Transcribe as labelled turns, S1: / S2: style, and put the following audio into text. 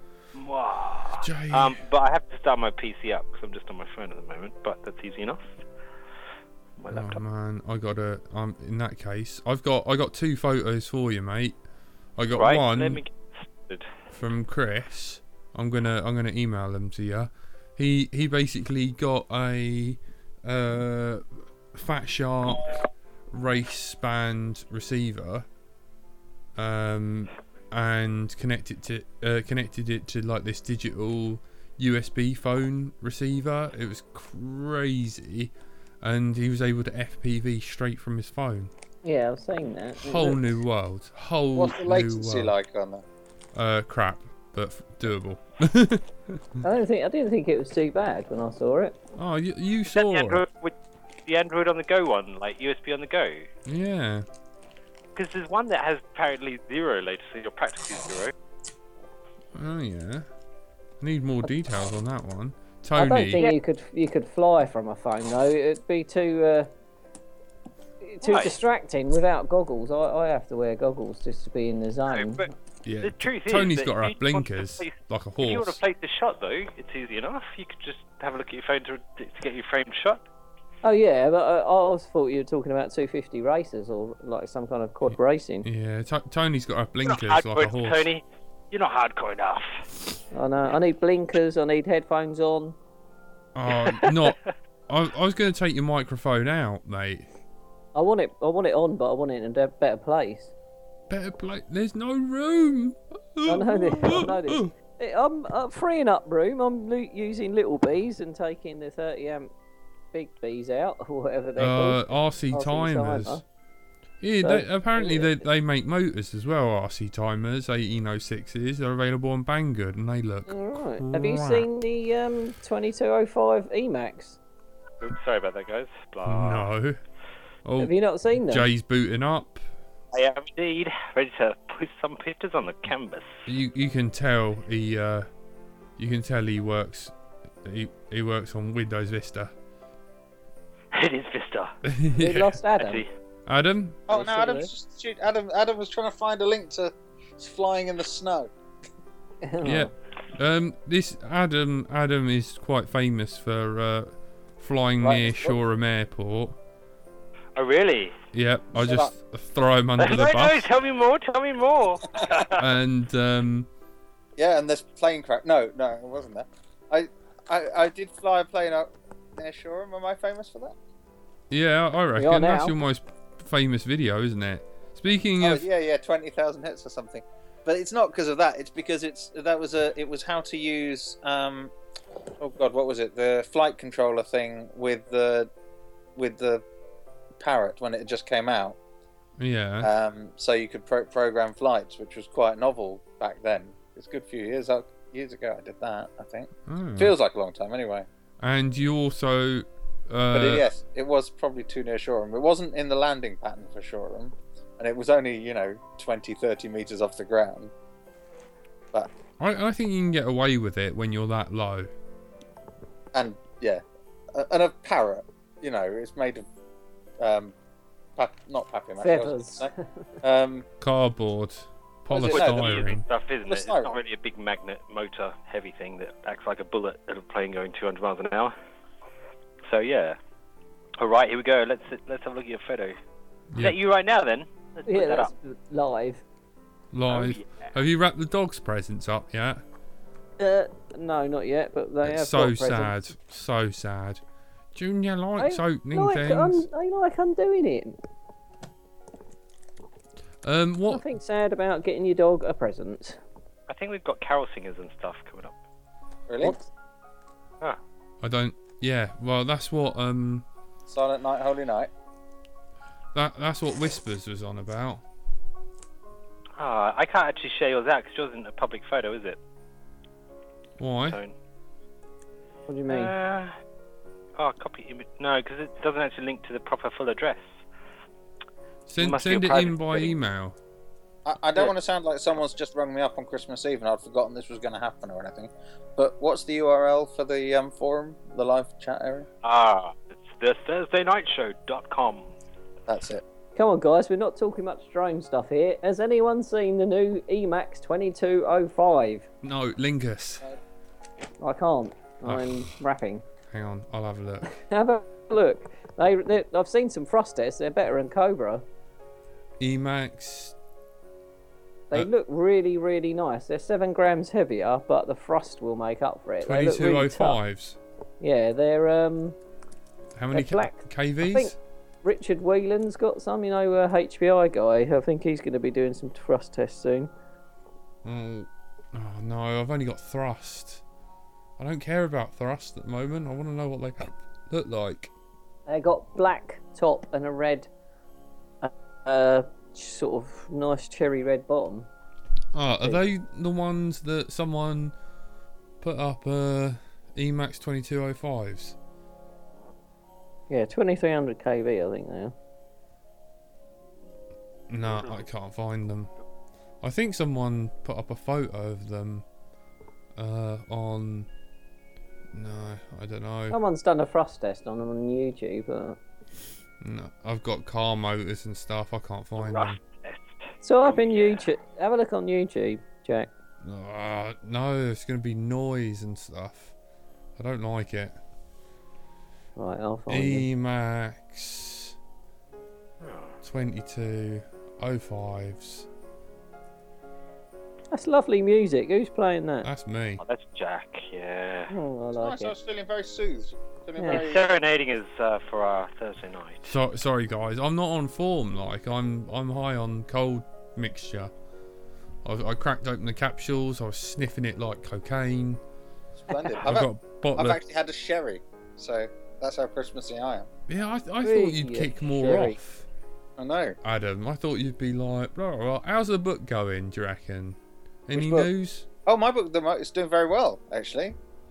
S1: Mwah.
S2: Jay.
S1: Um, but I have to start my PC up because I'm just on my phone at the moment. But that's easy enough. My laptop.
S2: Oh man, I got a. Um, in that case, I've got I got two photos for you, mate. I got
S1: right.
S2: one
S1: Let me get started.
S2: from Chris. I'm gonna I'm gonna email them to you. He he basically got a uh, Fat Shark race band receiver, um, and connected to uh, connected it to like this digital USB phone receiver. It was crazy, and he was able to FPV straight from his phone.
S3: Yeah, I was saying that. It
S2: Whole
S3: looks-
S2: new world. Whole
S4: What's the
S2: new
S4: latency
S2: world.
S4: like on that?
S2: Uh, crap, but f- doable.
S3: I don't think I didn't think it was too bad when I saw it.
S2: Oh, you, you
S1: Is that
S2: saw
S1: the
S2: it.
S1: Android, with the Android on the go one, like USB on the go?
S2: Yeah.
S1: Because there's one that has apparently zero latency or practically zero.
S2: Oh, yeah. Need more details on that one.
S3: I don't
S2: Tony.
S3: think you could you could fly from a phone though. It'd be too uh, too
S1: Why?
S3: distracting without goggles. I, I have to wear goggles just to be in the zone.
S1: But
S2: Oh. yeah.
S1: the truth is
S2: Tony's
S1: that
S2: got
S1: if you
S2: her up
S1: want to
S2: blinkers
S1: place-
S2: like a
S1: If you want to
S2: horse.
S1: place the shot, though, it's easy enough. You could just have a look at your phone to, to get your framed shot.
S3: Oh yeah, but I, I always thought you were talking about 250 races or like some kind of quad racing.
S2: Yeah, t- Tony's got her
S1: You're
S2: blinkers
S1: not
S2: like
S1: hardcore,
S2: a horse.
S1: Tony. You're not hardcore enough.
S3: I know. I need blinkers. I need headphones on.
S2: Oh, not. I, I was going to take your microphone out, mate.
S3: I want it. I want it on, but I want it in a de- better place.
S2: Better play. There's no room.
S3: I know this. I know this. Eh, I'm uh, freeing up room. I'm lu- using little bees and taking the 30 amp big bees out or whatever they're
S2: Uh,
S3: called.
S2: RC
S3: RC
S2: timers.
S3: timer.
S2: Yeah,
S3: So-
S2: they, apparently
S3: yeah.
S2: They, they make motors as well, RC timers, 1806s. They're available on Banggood and they look.
S3: All right. Have you
S2: crap.
S3: seen the um, 2205 Emax?
S1: Oops, sorry about that, guys. Blah.
S2: No. Oh,
S3: Have you not seen them?
S2: Jay's booting up.
S1: I am indeed ready to put some pictures on the canvas.
S2: You you can tell he uh, you can tell he works he, he works on Windows Vista.
S1: It is Vista.
S3: we
S2: Yeah.
S3: lost Adam.
S1: Actually,
S2: Adam,
S4: Oh
S3: Let's
S4: no,
S3: see what it
S4: Adam's just, shoot, Adam. Adam was trying to find a link to flying in the snow.
S3: Oh.
S2: yeah, um, this Adam Adam is quite famous for uh, flying
S3: Right.
S2: near Shoreham Airport.
S1: oh, really?
S2: Yep, I
S4: Shut
S2: just throw him under
S1: No,
S2: the
S1: no,
S2: bus
S1: tell me more, tell me more.
S2: and um,
S4: Yeah, and this plane crash. No, no, it wasn't that. I, I, I did fly a plane out near Shoreham. Am I famous for that?
S2: yeah, I
S3: are
S2: reckon that's
S3: now.
S2: your most famous video, isn't it? Speaking
S4: Oh
S2: of
S4: yeah, yeah, twenty thousand hits or something. But it's not because of that. It's because it's that was a. It was how to use. Um, oh God, what was it? The flight controller thing with the, with the, parrot when it just came out.
S2: yeah,
S4: Um, so you could pro- program flights, which was quite novel back then. It's a good few years up, years ago. I did that. I think
S2: Oh.
S4: feels like a long time anyway.
S2: and you also uh,
S4: But it, yes, it was probably too near Shoreham. It wasn't in the landing pattern for Shoreham, and it was only you know 20, 30 meters off the ground.
S2: I, I think you can get away with it when you're that low.
S4: and yeah, uh, and a parrot. You know, it's made of um, pap- not papier mâché. I was gonna say. Um,
S2: Cardboard,
S4: Was it- no,
S1: It's
S2: polystyrene.
S1: stuff, isn't it? It's
S4: Polystyrene.
S1: not really a big magnet motor heavy thing that acts like a bullet at a plane going 200 miles an hour. So yeah. All right, here we go. Let's let's have a look at your photo. Is
S2: Yeah.
S1: that you right now then? Let's
S3: Yeah,
S1: put that
S3: that's
S1: up.
S3: live.
S2: Live.
S1: Oh, yeah.
S2: Have you wrapped the dog's presents up yet?
S3: Uh, no, not yet, but they have
S2: it's so
S3: got
S2: sad.
S3: presents.
S2: So sad. Junior
S3: I
S2: likes opening
S3: like, um,
S2: things.
S3: un- I like undoing it.
S2: Um, what?
S3: Nothing sad about getting your dog a present.
S1: I think we've got carol singers and stuff coming up.
S4: really?
S2: I don't. Yeah. Well, that's what um
S4: Silent Night, Holy Night.
S2: that that's what Whispers was on about.
S1: Ah, I can't actually share yours out because yours isn't a public photo, is it,
S2: Why?
S1: Tone?
S3: What do you mean?
S1: Uh, oh, copy image. No, because it doesn't actually link to the proper full address.
S2: Send
S1: must be a
S2: send it
S1: private
S2: in by
S1: thing.
S2: email.
S4: I, I don't
S1: Yeah.
S4: want to sound like someone's just rung me up on Christmas Eve and I'd forgotten this was going to happen or anything. But what's the URL for the um, forum, the live chat area?
S1: Ah, it's the Thursday Night Show dot com.
S4: That's it.
S3: Come on, guys, we're not talking much drone stuff here. Has anyone seen the new E Emacs 2205?
S2: No, Lingus.
S3: Uh, I can't. I'm rapping.
S2: Hang on, I'll have a look.
S3: Have a look. They, they, I've seen some frost tests. They're better than Cobra.
S2: Emacs.
S3: They
S2: Uh,
S3: look really, really nice. They're seven grams heavier, but the frost will make up for it. They look really tough.
S2: 2205s.
S3: Yeah, they're um.
S2: How many
S3: They're black.
S2: K- KVs?
S3: I think Richard Whelan's got some. You know, uh, HBI guy. I think he's going to be doing some thrust tests soon.
S2: Oh, oh no, I've only got thrust. I don't care about thrust at the moment. I want to know what they look like.
S3: They got black top and a red, uh, sort of nice cherry red bottom.
S2: Ah, are they the ones that someone put up uh, Emacs 2205s?
S3: Yeah, 2300 kV, I think now.
S2: No, I can't find them. I think someone put up a photo of them uh, on. No, I don't know.
S3: Someone's done a thrust test on them on YouTube. Uh,
S2: No, I've got car motors and stuff. I can't find them.
S1: Rust test.
S3: so up in YouTube, have a look on YouTube, Jack.
S2: Ah, no, it's going to be noise and stuff. I don't like it.
S3: Right, I'll find them.
S2: Emacs 22 05s.
S3: That's lovely music. Who's playing that?
S2: That's me.
S1: Oh, that's Jack. Yeah.
S3: Oh, I like
S4: nice. I
S3: it.
S4: was feeling very soothed. Feeling
S3: Yeah.
S1: He's
S4: very.
S1: serenading us uh, for our Thursday night.
S2: So, sorry guys, I'm not on form. Like I'm, I'm high on cold mixture. I, I cracked open the capsules. I was sniffing it like cocaine.
S4: Splendid.
S2: I've
S4: I've,
S2: got
S4: had-
S2: a bottle.
S4: I've
S2: of-
S4: actually had a sherry, so that's how Christmassy I am.
S2: yeah, I, I thought
S3: Three
S2: you'd
S3: years
S2: kick more
S3: sherry.
S2: off,
S4: I know.
S2: Adam. I thought you'd be like, blah, blah, blah. how's the book going? Do you reckon? Any
S4: Which book?
S2: news?
S4: Oh, my book, the mo- it's doing very well actually.